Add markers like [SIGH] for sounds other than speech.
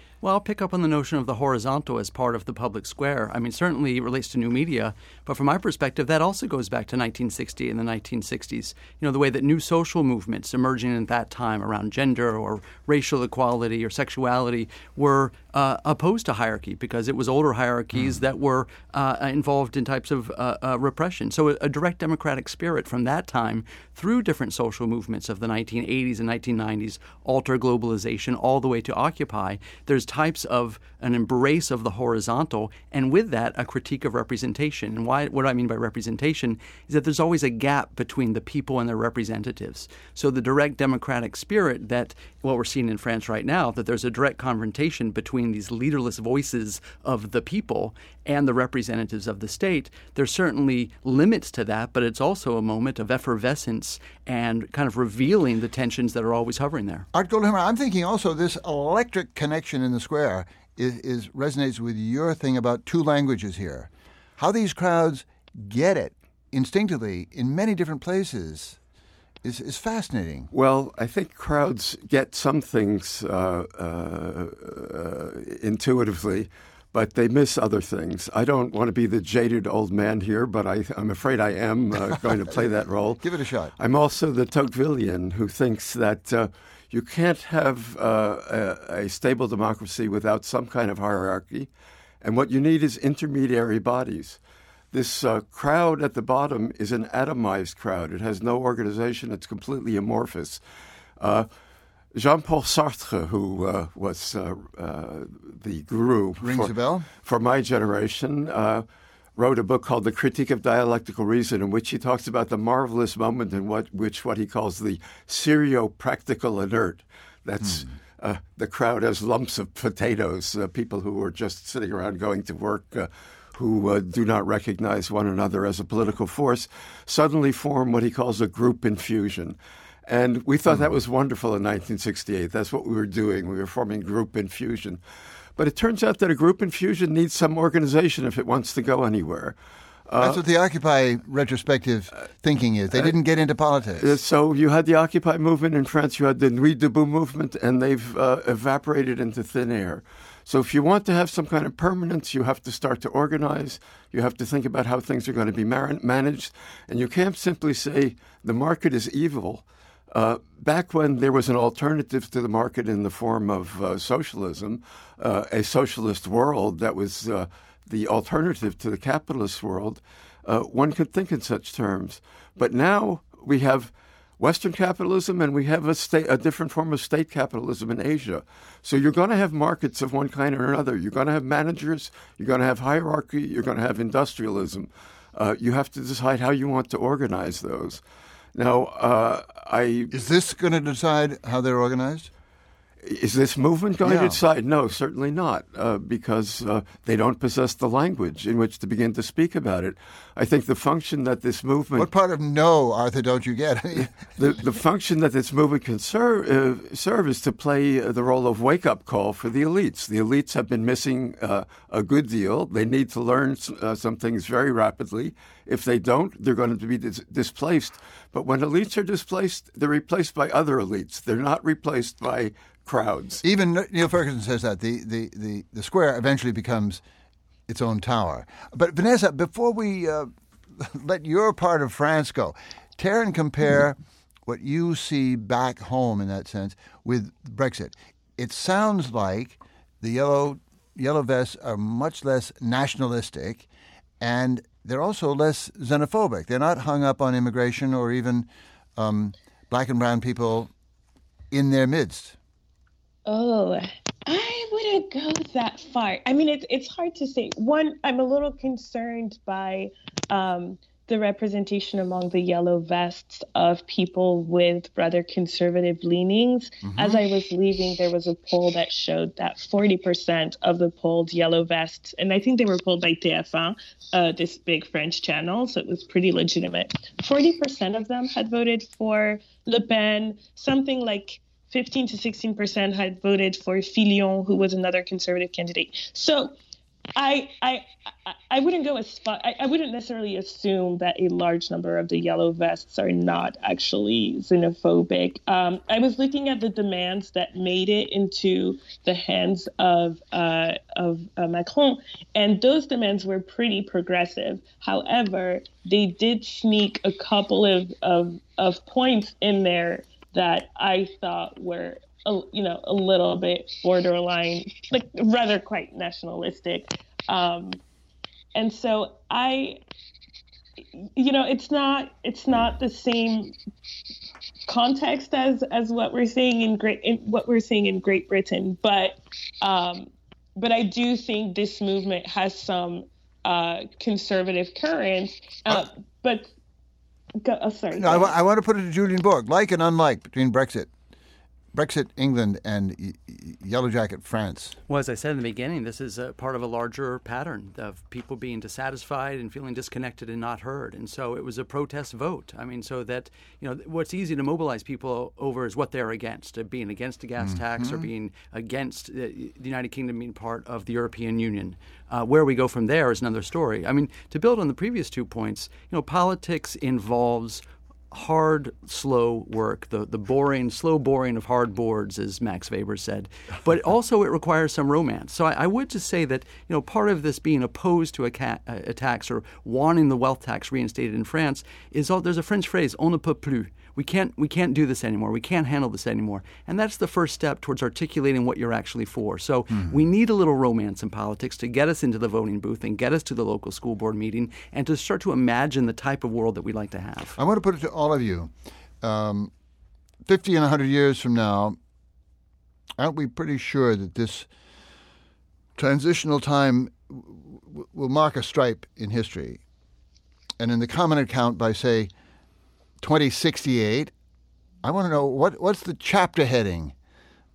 Well, I'll pick up on the notion of the horizontal as part of the public square. I mean, certainly it relates to new media, but from my perspective, that also goes back to 1960 and the 1960s. You know, the way that new social movements emerging at that time around gender or racial equality or sexuality were uh, opposed to hierarchy because it was older hierarchies mm. that were uh, involved in types of uh, uh, repression. So, a, a, direct democratic spirit from that time through different social movements of the 1980s and 1990s, alter globalization, all the way to Occupy. There's types of an embrace of the horizontal, and with that, a critique of representation. And why, what I mean by representation is that there's always a gap between the people and their representatives. So, the direct democratic spirit that what we're seeing in France right now, that there's a direct confrontation between these leaderless voices of the people and the representatives of the state. There's certainly limits to that, but it's also a moment of effervescence and kind of revealing the tensions that are always hovering there. Art Goldhammer, I'm thinking also this electric connection in the square is, is resonates with your thing about two languages here. How these crowds get it instinctively in many different places is, is fascinating. Well, I think crowds get some things uh, uh, uh, intuitively, but they miss other things. I don't want to be the jaded old man here, but I, am afraid I am uh, [LAUGHS] going to play that role. Give it a shot. I'm also the Tocquevillian who thinks that uh, you can't have uh, a, a stable democracy without some kind of hierarchy, and what you need is intermediary bodies. This uh, crowd at the bottom is an atomized crowd. It has no organization. It's completely amorphous. Uh, Jean-Paul Sartre, who uh, was uh, uh, the guru for, for my generation, uh, wrote a book called The Critique of Dialectical Reason, in which he talks about the marvelous moment in what, which what he calls the serio-practical inert. That's hmm. the crowd as lumps of potatoes, people who are just sitting around going to work who uh, do not recognize one another as a political force, suddenly form what he calls a group in fusion. And we thought that hmm. was wonderful in 1968. That's what we were doing. We were forming group in fusion. But it turns out that a group in fusion needs some organization if it wants to go anywhere. Uh, That's what the Occupy retrospective thinking is. They uh, didn't get into politics. Uh, so you had the Occupy movement in France, you had the Nuit debout movement, and they've uh, evaporated into thin air. So if you want to have some kind of permanence, you have to start to organize. You have to think about how things are going to be managed. And you can't simply say the market is evil. Uh, back when there was an alternative to the market in the form of uh, socialism, uh, a socialist world that was uh, the alternative to the capitalist world, uh, one could think in such terms. But now we have Western capitalism, and we have a, state, a different form of state capitalism in Asia. So you're going to have markets of one kind or another. You're going to have managers. You're going to have hierarchy. You're going to have industrialism. Uh, you have to decide how you want to organize those. Now, uh, I is this going to decide how they're organized? Is this movement going Yeah. to decide? No, certainly not, uh, because uh, they don't possess the language in which to begin to speak about it. I think the function that this movement What part of no, Arthur, don't you get? [LAUGHS] the, the function that this movement can serve, uh, serve is to play uh, the role of wake up call for the elites. The elites have been missing uh, a good deal. They need to learn s- uh, some things very rapidly. If they don't, they're going to be dis- displaced. But when elites are displaced, they're replaced by other elites. They're not replaced by crowds. Even Niall Ferguson says that the, the, the, the square eventually becomes its own tower. But Vanessa, before we uh, [LAUGHS] let your part of France go, tear and compare [LAUGHS] what you see back home in that sense with Brexit. It sounds like the yellow yellow vests are much less nationalistic, and they're also less xenophobic. They're not hung up on immigration or even um, black and brown people in their midst. Oh, I wouldn't go that far. I mean, it's it's hard to say. One, I'm a little concerned by um, the representation among the yellow vests of people with rather conservative leanings. As I was leaving, there was a poll that showed that 40% of the polled yellow vests, and I think they were polled by TF1, uh, this big French channel, so it was pretty legitimate. 40% of them had voted for Le Pen, something like 15 to 16 percent had voted for Fillon, who was another conservative candidate. So I I I- wouldn't go as far. I, I wouldn't necessarily assume that a large number of the yellow vests are not actually xenophobic. Um, I was looking at the demands that made it into the hands of uh, of uh, Macron, and those demands were pretty progressive. However, they did sneak a couple of of, of points in there that I thought were a, you know a little bit borderline, like rather quite nationalistic. Um, and so I, you know, it's not it's not the same context as as what we're seeing in great in what we're seeing in Great Britain, but um, but I do think this movement has some uh, conservative currents. Uh, but go, oh, sorry. No, I, go wa- ahead. I want to put it to Julian Bourg, like and unlike between Brexit, Brexit England and Yellow Jacket France. Well, as I said in the beginning, this is a part of a larger pattern of people being dissatisfied and feeling disconnected and not heard. And so it was a protest vote. I mean, so that, you know, what's easy to mobilize people over is what they're against, uh, being against a gas tax or being against uh, the United Kingdom being part of the European Union. Uh, where we go from there is another story. I mean, to build on the previous two points, you know, politics involves hard, slow work, the, the boring, slow boring of hard boards, as Max Weber said. But [LAUGHS] also it requires some romance. So I, I would just say that, you know, part of this being opposed to a, ca- a tax or wanting the wealth tax reinstated in France is all, there's a French phrase, on ne peut plus. We can't, we can't do this anymore. We can't handle this anymore. And that's the first step towards articulating what you're actually for. So mm-hmm. we need a little romance in politics to get us into the voting booth and get us to the local school board meeting and to start to imagine the type of world that we'd like to have. I want to put it to all of you. Um, 50 and 100 years from now, aren't we pretty sure that this transitional time w- will mark a stripe in history? And in the common account by, say, 2068, I want to know what, what's the chapter heading